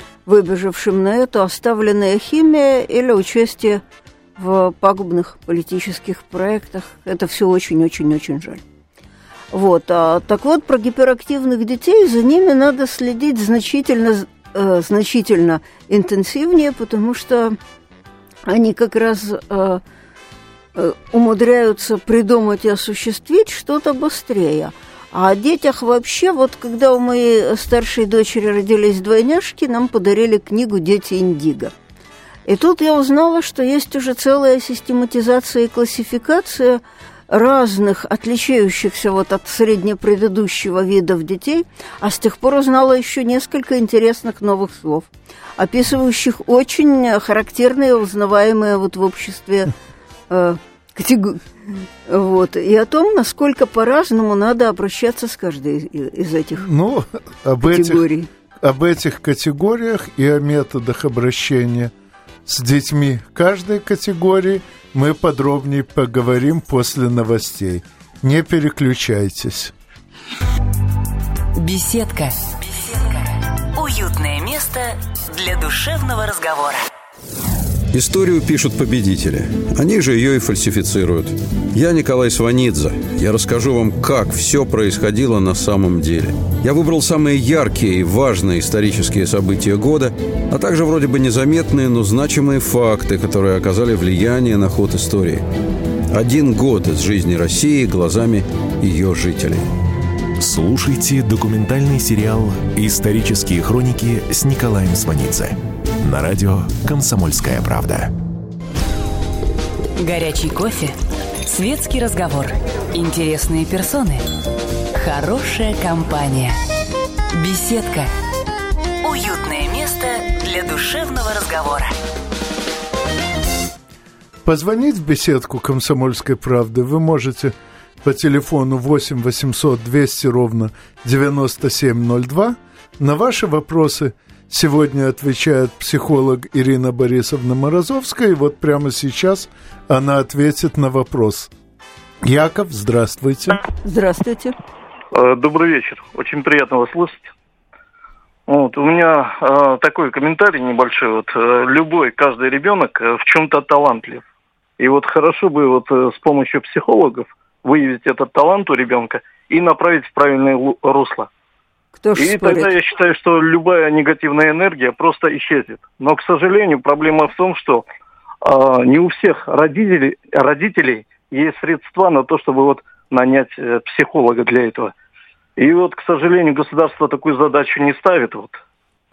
выбежавшим на это, оставленная химия или участие в пагубных политических проектах. Это все очень-очень-очень жаль. Вот, а, так вот, про гиперактивных детей, за ними надо следить значительно, э, значительно интенсивнее, потому что они как раз э, э, умудряются придумать и осуществить что-то быстрее. А о детях вообще, вот когда у моей старшей дочери родились двойняшки, нам подарили книгу «Дети Индиго». И тут я узнала, что есть уже целая систематизация и классификация разных, отличающихся вот от среднепредыдущего видов детей, а с тех пор узнала еще несколько интересных новых слов – описывающих очень характерные, узнаваемые вот в обществе э, категории. Вот. И о том, насколько по-разному надо обращаться с каждой из этих ну, об категорий. Этих, об этих категориях и о методах обращения с детьми каждой категории мы подробнее поговорим после новостей. Не переключайтесь. Беседка. Беседка. Уютное место для душевного разговора. Историю пишут победители. Они же ее и фальсифицируют. Я Николай Сванидзе. Я расскажу вам, как все происходило на самом деле. Я выбрал самые яркие и важные исторические события года, а также вроде бы незаметные, но значимые факты, которые оказали влияние на ход истории. Один год из жизни России глазами ее жителей. Слушайте документальный сериал «Исторические хроники» с Николаем Сванидзе на радио «Комсомольская правда». Горячий кофе, светский разговор, интересные персоны, хорошая компания, беседка, уютное место для душевного разговора. Позвонить в беседку «Комсомольской правды» вы можете по телефону 8 800 200 ровно 9702. На ваши вопросы сегодня отвечает психолог Ирина Борисовна Морозовская. И вот прямо сейчас она ответит на вопрос. Яков, здравствуйте. Здравствуйте. Э, добрый вечер. Очень приятно вас слышать. Вот, у меня э, такой комментарий небольшой. Вот, э, любой, каждый ребенок э, в чем-то талантлив. И вот хорошо бы вот э, с помощью психологов выявить этот талант у ребенка и направить в правильное русло. Кто ж и спорит? тогда я считаю, что любая негативная энергия просто исчезнет. Но, к сожалению, проблема в том, что э, не у всех родителей, родителей есть средства на то, чтобы вот нанять э, психолога для этого. И вот, к сожалению, государство такую задачу не ставит. Вот.